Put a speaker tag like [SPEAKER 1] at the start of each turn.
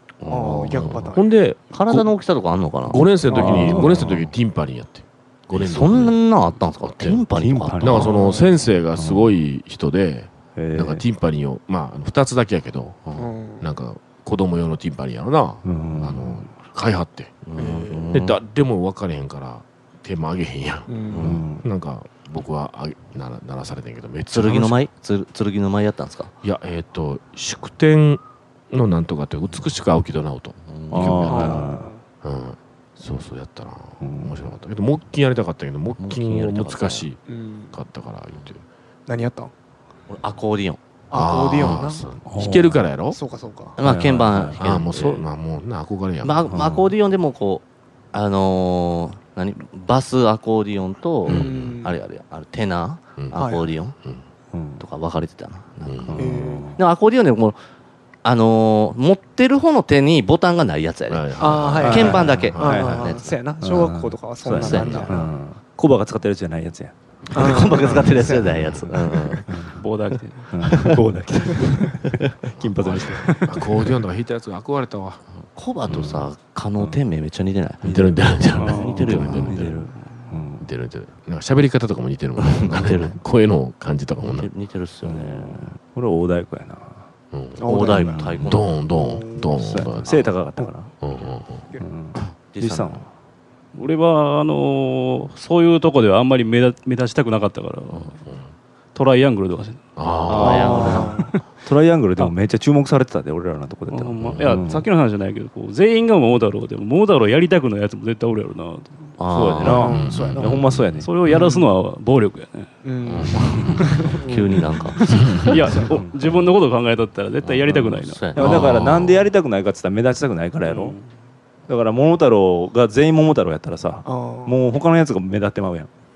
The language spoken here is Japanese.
[SPEAKER 1] あー逆パター
[SPEAKER 2] ほ
[SPEAKER 1] ン
[SPEAKER 2] んで
[SPEAKER 3] 体の大きさとかあんのかな
[SPEAKER 2] 5年生の時に
[SPEAKER 4] あー
[SPEAKER 2] 5年生の時にティンパニーやって5年
[SPEAKER 3] そんなんあったんですかティンパニーとかあった
[SPEAKER 2] なんかその先生がすごい人で
[SPEAKER 4] え
[SPEAKER 2] なんかティンパニーをまあ2つだけやけど
[SPEAKER 1] うん
[SPEAKER 2] なんか子供用のティンパニーやろな
[SPEAKER 4] うん
[SPEAKER 2] あの買い張って
[SPEAKER 3] うん
[SPEAKER 2] で誰も分かれへんから手も上げへんやん
[SPEAKER 1] うん
[SPEAKER 4] うん
[SPEAKER 2] なんか僕はあげなら鳴らされてんけどめっちゃ
[SPEAKER 3] 剣
[SPEAKER 2] 楽
[SPEAKER 3] の
[SPEAKER 2] し
[SPEAKER 3] 舞つ剣の舞やったんですか
[SPEAKER 2] いやえっ、と祝典のなんとかって美しく青木と直人、
[SPEAKER 4] ああ
[SPEAKER 2] うん、そうそうやったな
[SPEAKER 4] うん
[SPEAKER 2] 面白かったけど木琴やりたかったけど木
[SPEAKER 3] 木琴やりた
[SPEAKER 2] 琴
[SPEAKER 3] かった
[SPEAKER 2] 難し
[SPEAKER 1] うん
[SPEAKER 2] かったから言って
[SPEAKER 1] 何やったん
[SPEAKER 3] 俺アコーディオン
[SPEAKER 1] あアコーディオン
[SPEAKER 2] あー
[SPEAKER 1] な
[SPEAKER 2] そう弾けるからやろ
[SPEAKER 1] そうかそうか
[SPEAKER 3] まあ鍵
[SPEAKER 4] はいはいは
[SPEAKER 3] 盤弾ける
[SPEAKER 2] ああもうそうまあもうな憧れやん、
[SPEAKER 3] まあまあアコーディオンでもこうあのー何バスアコーディオンと
[SPEAKER 1] うん
[SPEAKER 3] あれあれあれテナ
[SPEAKER 2] うん
[SPEAKER 3] ーアコーディオン
[SPEAKER 4] うん
[SPEAKER 3] とか分かれてたな
[SPEAKER 2] うん
[SPEAKER 1] え
[SPEAKER 3] でもアコーディオンでもこのあのー持ってる方の手にボタンがないやつやね、
[SPEAKER 2] はいは
[SPEAKER 1] ああはいはい
[SPEAKER 3] 鍵盤だけ、
[SPEAKER 2] はいはい
[SPEAKER 1] ああそうやな小学校とかはそんな
[SPEAKER 3] そうやね
[SPEAKER 1] 感じや
[SPEAKER 4] う
[SPEAKER 1] なん
[SPEAKER 4] コバが使ってるやつじゃないやつや
[SPEAKER 3] コンパクト使ってるやつじゃないやつ、うんうん
[SPEAKER 5] ボーダー着て
[SPEAKER 4] うん棒だけ金髪にして
[SPEAKER 2] いアコーディオンとか弾いたやつが憧れたわ
[SPEAKER 3] コバとさ可能天命めっちゃ似てない、
[SPEAKER 2] 似てる似てる似てる
[SPEAKER 3] 似てるよな
[SPEAKER 2] 似てる似て
[SPEAKER 4] 出
[SPEAKER 2] る
[SPEAKER 4] るうん
[SPEAKER 2] 似てる似てるなんか喋り方とかも似てるもんな
[SPEAKER 3] 似てる
[SPEAKER 2] 声の感じとかも
[SPEAKER 3] 似
[SPEAKER 2] な
[SPEAKER 3] て、似てるっすよね
[SPEAKER 4] 俺は大太鼓やな
[SPEAKER 2] うん、
[SPEAKER 3] 大太鼓太鼓
[SPEAKER 2] ドーンドーンド
[SPEAKER 4] そうや
[SPEAKER 2] ーン
[SPEAKER 4] な背高かったか
[SPEAKER 2] うんうんうん
[SPEAKER 4] らうん
[SPEAKER 3] 実
[SPEAKER 4] 実
[SPEAKER 3] さ
[SPEAKER 4] さ
[SPEAKER 3] ん
[SPEAKER 4] ん
[SPEAKER 3] は
[SPEAKER 4] は
[SPEAKER 5] 俺はあのーそういうとこではあんまり目立目立ちたくなかったからトライアングルとかして
[SPEAKER 2] ああ
[SPEAKER 4] トライアングルでもめっちゃ注目されてたで俺らのとこで
[SPEAKER 5] ほんまい
[SPEAKER 4] や
[SPEAKER 5] やさっきの話じゃないけどこう全員が桃太郎でも桃太郎やりたくないやつも絶対おるやろなと
[SPEAKER 4] そうやでな
[SPEAKER 1] うんそうや
[SPEAKER 4] いやほんまそうやね
[SPEAKER 5] それをやらすのは暴力やね、
[SPEAKER 1] うん
[SPEAKER 3] 急になんか
[SPEAKER 5] いやお自分のことを考えとったら絶対やりたくないな、
[SPEAKER 3] そうや
[SPEAKER 4] いやだからなんでやりたくないかっつったら目立ちたくないからやろだから桃太郎が全員桃太郎やったらさ
[SPEAKER 1] あー
[SPEAKER 4] もう他のやつが目立ってまうやん